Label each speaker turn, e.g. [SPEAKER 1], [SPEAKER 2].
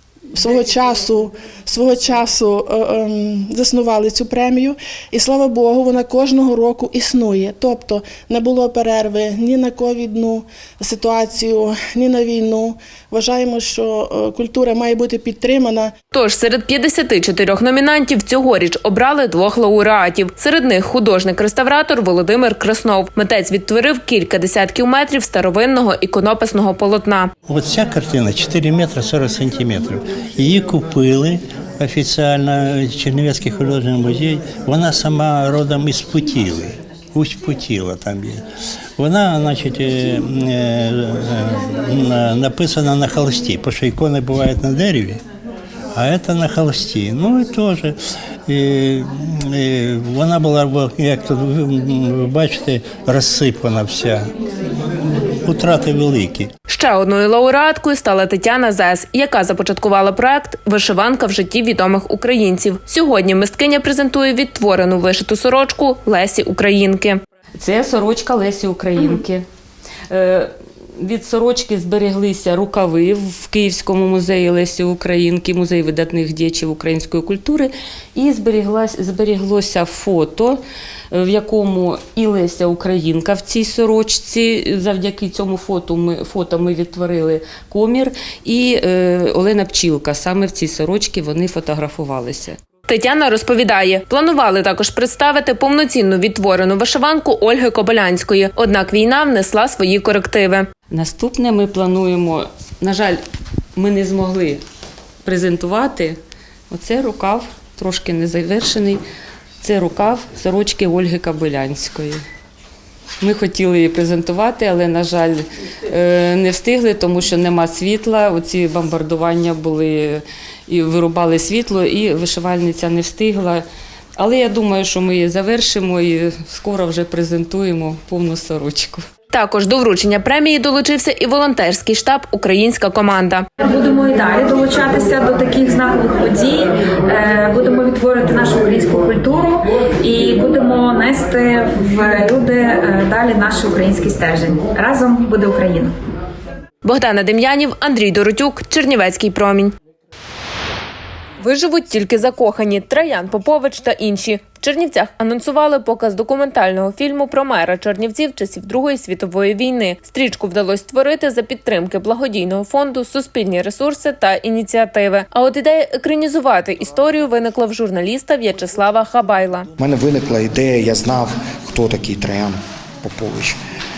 [SPEAKER 1] свого часу, свого часу е, ем, заснували цю премію, і слава Богу, вона кожного року існує. Тобто не було перерви ні на ковідну ситуацію, ні на війну. Вважаємо, що е, культура має бути підтримана.
[SPEAKER 2] Тож серед 54 номінантів цьогоріч обрали двох лауреатів. Серед них художник-реставратор Володимир Краснов. Митець відтворив кілька десятків метрів старовинного іконописного полотна.
[SPEAKER 3] От ця картина 4 метри 40 сантиметрів. Її купили офіційно Чернівецький художній музей. Вона сама родом із Путіли. Путіла там є. Вона, значить, е, е, е, написана на холсті, тому що ікони бувають на дереві, а це на холсті. Ну і теж. Вона була, як тут ви бачите, розсипана вся. Утрати великі.
[SPEAKER 2] Ще одною лауреаткою стала Тетяна Зес, яка започаткувала проект Вишиванка в житті відомих українців. Сьогодні мисткиня презентує відтворену вишиту сорочку Лесі Українки.
[SPEAKER 4] Це сорочка Лесі Українки. Від сорочки збереглися рукави в Київському музеї Лесі Українки, музей видатних діячів української культури, і зберіглося фото, е, в якому і Леся Українка в цій сорочці. Завдяки цьому фото ми, фото ми відтворили комір, і е, Олена Пчілка. Саме в цій сорочці вони фотографувалися.
[SPEAKER 2] Тетяна розповідає, планували також представити повноцінну відтворену вишиванку Ольги Кобилянської. Однак війна внесла свої корективи.
[SPEAKER 4] Наступне ми плануємо, на жаль, ми не змогли презентувати. Оце рукав трошки не завершений. Це рукав сорочки Ольги Кабилянської. Ми хотіли її презентувати, але, на жаль, е, не встигли, тому що нема світла. Оці бомбардування були і вирубали світло, і вишивальниця не встигла. Але я думаю, що ми її завершимо і скоро вже презентуємо повну сорочку.
[SPEAKER 2] Також до вручення премії долучився і волонтерський штаб Українська команда.
[SPEAKER 5] Будемо і далі долучатися до таких знакових подій. Е, Будемо відтворювати нашу українську культуру і будемо нести в люди е, далі наш український стержень. Разом буде Україна.
[SPEAKER 2] Богдана Дем'янів, Андрій Доротюк, Чернівецький промінь. Виживуть тільки закохані Траян Попович та інші. В Чернівцях анонсували показ документального фільму про мера Чернівців часів Другої світової війни. Стрічку вдалося створити за підтримки благодійного фонду, суспільні ресурси та ініціативи. А от ідея екранізувати історію виникла в журналіста В'ячеслава Хабайла.
[SPEAKER 6] У мене виникла ідея, я знав, хто такий Траян Попович.